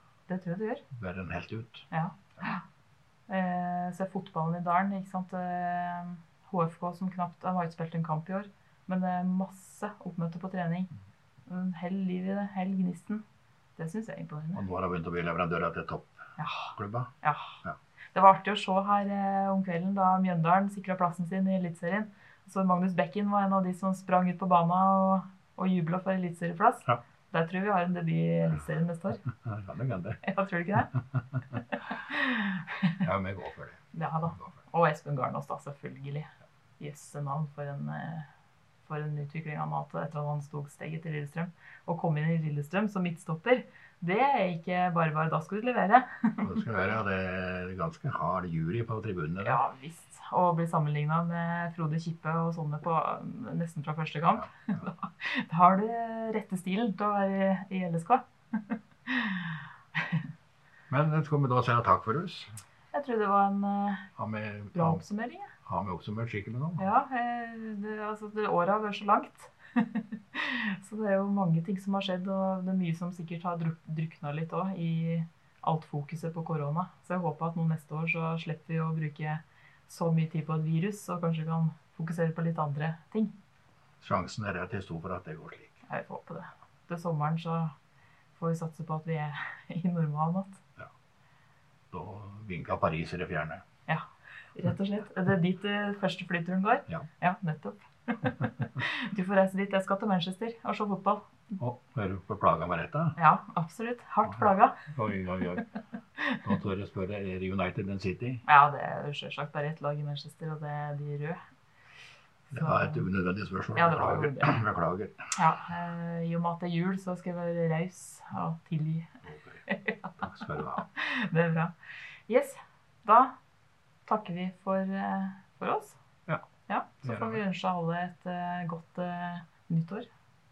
det tror jeg det gjør. Bærer en helt ut. Ja. Eh, se fotballen i dalen, ikke sant. Eh, HFK som knapt de har ikke spilt en kamp i år, men det er masse oppmøte på trening. Mm, Hell liv i det, hell gnisten. Det syns jeg er Og imponerende. nå har jeg begynt å bli leverandør til Ja, toppklubba. ja. Ja. Det var artig å se her eh, om kvelden da Mjøndalen sikra plassen sin i Eliteserien. Så Magnus Bekken var en av de som sprang ut på banen og, og jubla for eliteserieplass. Ja. Der tror jeg vi har en debut i Eliteserien neste år. Ja, det kan hende. Ja, tror du ikke det? Ja, vi går for det. Ja Vi da. går for det. Og Espen Garnås, da, selvfølgelig. Jøsse navn for en, eh, for en utvikling han har hatt etter at han tok steget til Lillestrøm. Å komme inn i Lillestrøm som midtstopper, det er ikke bare bare. Da skal du levere. Og det skal være det er ganske hard jury på tribunene. der. Ja visst. Og bli sammenligna med Frode Kippe og sånne på eh, nesten fra første kamp. Da, da har du rette stilen til å være i i LSK. Men skal vi da si takk for oss? Jeg tror det var en eh, Har vi, bra oppsummering. jeg. har vi oppsummert skikkelig nå? Ja, eh, det, altså, det, året har vært så langt. så det er jo mange ting som har skjedd, og det er mye som sikkert har druk, drukna litt òg i alt fokuset på korona. Så jeg håper at nå neste år så slipper vi å bruke så mye tid på et virus, og kanskje kan fokusere på litt andre ting. Sjansen er relativt stor for at det går slik. Jeg får håpe det. Til sommeren så får vi satse på at vi er i normalen igjen. Da vinka Paris i det fjerne. Rett og slett. Er Det er dit eh, første flyturen går? Ja. nettopp. du får reise dit. Jeg skal til Manchester og se fotball. Å, hører du på plaga med retta? Ja, absolutt. Hardt plaga. Oi, oi, oi. Nå tør jeg spørre, er det United and City? Ja, det er jo selvsagt bare ett lag i Manchester, og det er de røde. Det var et unødvendig spørsmål. Ja, det var jo Beklager. Beklager. Ja, eh, I og med at det er jul, så skal jeg være raus og tilgi. Ok. Takk skal du ha. Det er bra. Yes, da takker vi for, eh, for oss. Ja. Så får vi ønske alle et eh, godt eh, nyttår